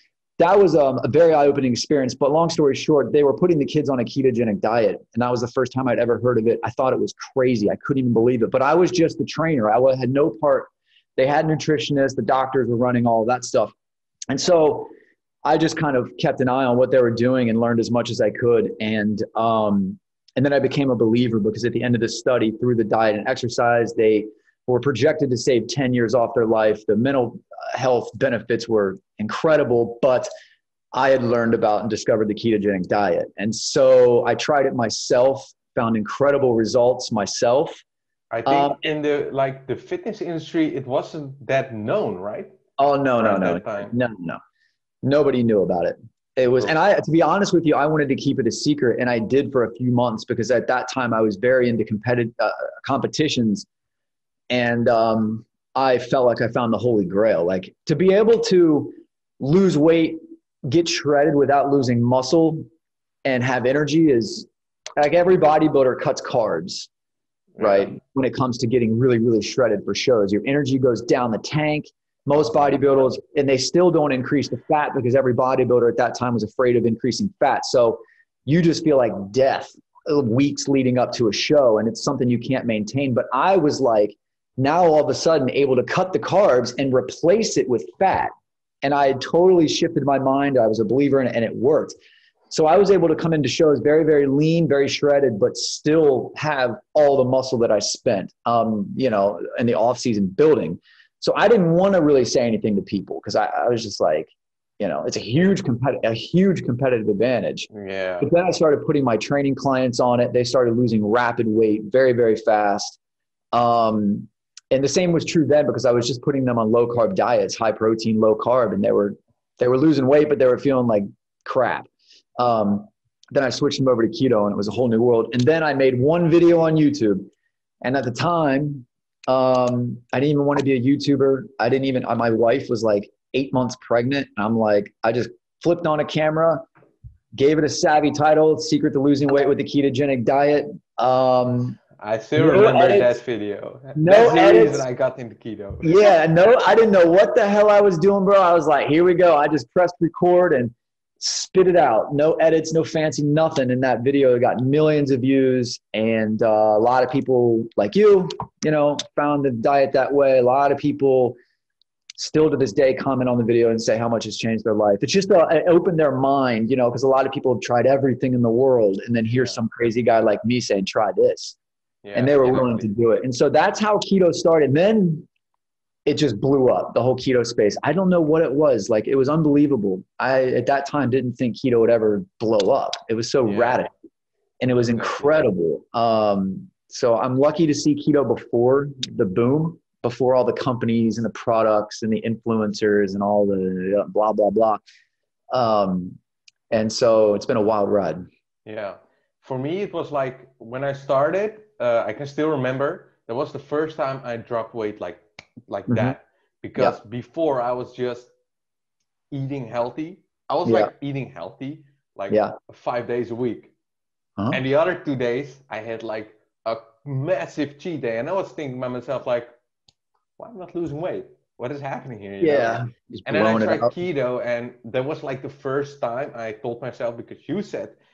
that was um, a very eye-opening experience but long story short they were putting the kids on a ketogenic diet and that was the first time i'd ever heard of it. I thought it was crazy. I couldn't even believe it but i was just the trainer. I had no part. They had nutritionists the doctors were running all that stuff. And so i just kind of kept an eye on what they were doing and learned as much as i could. And um, and then i became a believer because at the end of the study through the diet and exercise they were projected to save 10 years off their life the mental health benefits were incredible, but I had learned about and discovered the ketogenic diet. And so I tried it myself, found incredible results myself. I think Um, in the like the fitness industry, it wasn't that known, right? Oh, no, no, no, no, no. Nobody knew about it. It was, and I, to be honest with you, I wanted to keep it a secret, and I did for a few months because at that time I was very into competitive uh, competitions, and um, I felt like I found the holy grail. Like to be able to lose weight, get shredded without losing muscle, and have energy is like every bodybuilder cuts carbs, right? When it comes to getting really, really shredded for shows, your energy goes down the tank. Most bodybuilders, and they still don't increase the fat because every bodybuilder at that time was afraid of increasing fat. So you just feel like death uh, weeks leading up to a show, and it's something you can't maintain. But I was like, now all of a sudden able to cut the carbs and replace it with fat. And I had totally shifted my mind. I was a believer in it and it worked. So I was able to come into shows very, very lean, very shredded, but still have all the muscle that I spent, um, you know, in the off season building. So I didn't want to really say anything to people because I, I was just like, you know, it's a huge competitive, a huge competitive advantage. Yeah. But then I started putting my training clients on it. They started losing rapid weight very, very fast. Um, and the same was true then because I was just putting them on low carb diets, high protein, low carb, and they were they were losing weight, but they were feeling like crap. Um, then I switched them over to keto, and it was a whole new world. And then I made one video on YouTube, and at the time, um, I didn't even want to be a YouTuber. I didn't even. My wife was like eight months pregnant, and I'm like, I just flipped on a camera, gave it a savvy title secret to losing weight with the ketogenic diet um, I still no remember edits, that video. No That's the edits. reason I got into keto. yeah, no, I didn't know what the hell I was doing, bro. I was like, here we go. I just pressed record and spit it out. No edits, no fancy nothing in that video. It got millions of views, and uh, a lot of people like you, you know, found the diet that way. A lot of people still to this day comment on the video and say how much has changed their life. It's just uh, it opened their mind, you know, because a lot of people have tried everything in the world, and then here's some crazy guy like me saying, "Try this." Yeah, and they were willing to do it. And so that's how keto started. Then it just blew up the whole keto space. I don't know what it was. Like it was unbelievable. I at that time didn't think keto would ever blow up. It was so yeah. radical and it was incredible. Um, so I'm lucky to see keto before the boom, before all the companies and the products and the influencers and all the blah blah blah. Um, and so it's been a wild ride. Yeah, for me it was like when I started. Uh, I can still remember that was the first time I dropped weight like like mm-hmm. that because yeah. before I was just eating healthy. I was yeah. like eating healthy like yeah. five days a week. Uh-huh. And the other two days I had like a massive cheat day. And I was thinking by myself like, why am I not losing weight? What is happening here? You yeah. And then I tried keto and that was like the first time I told myself because you said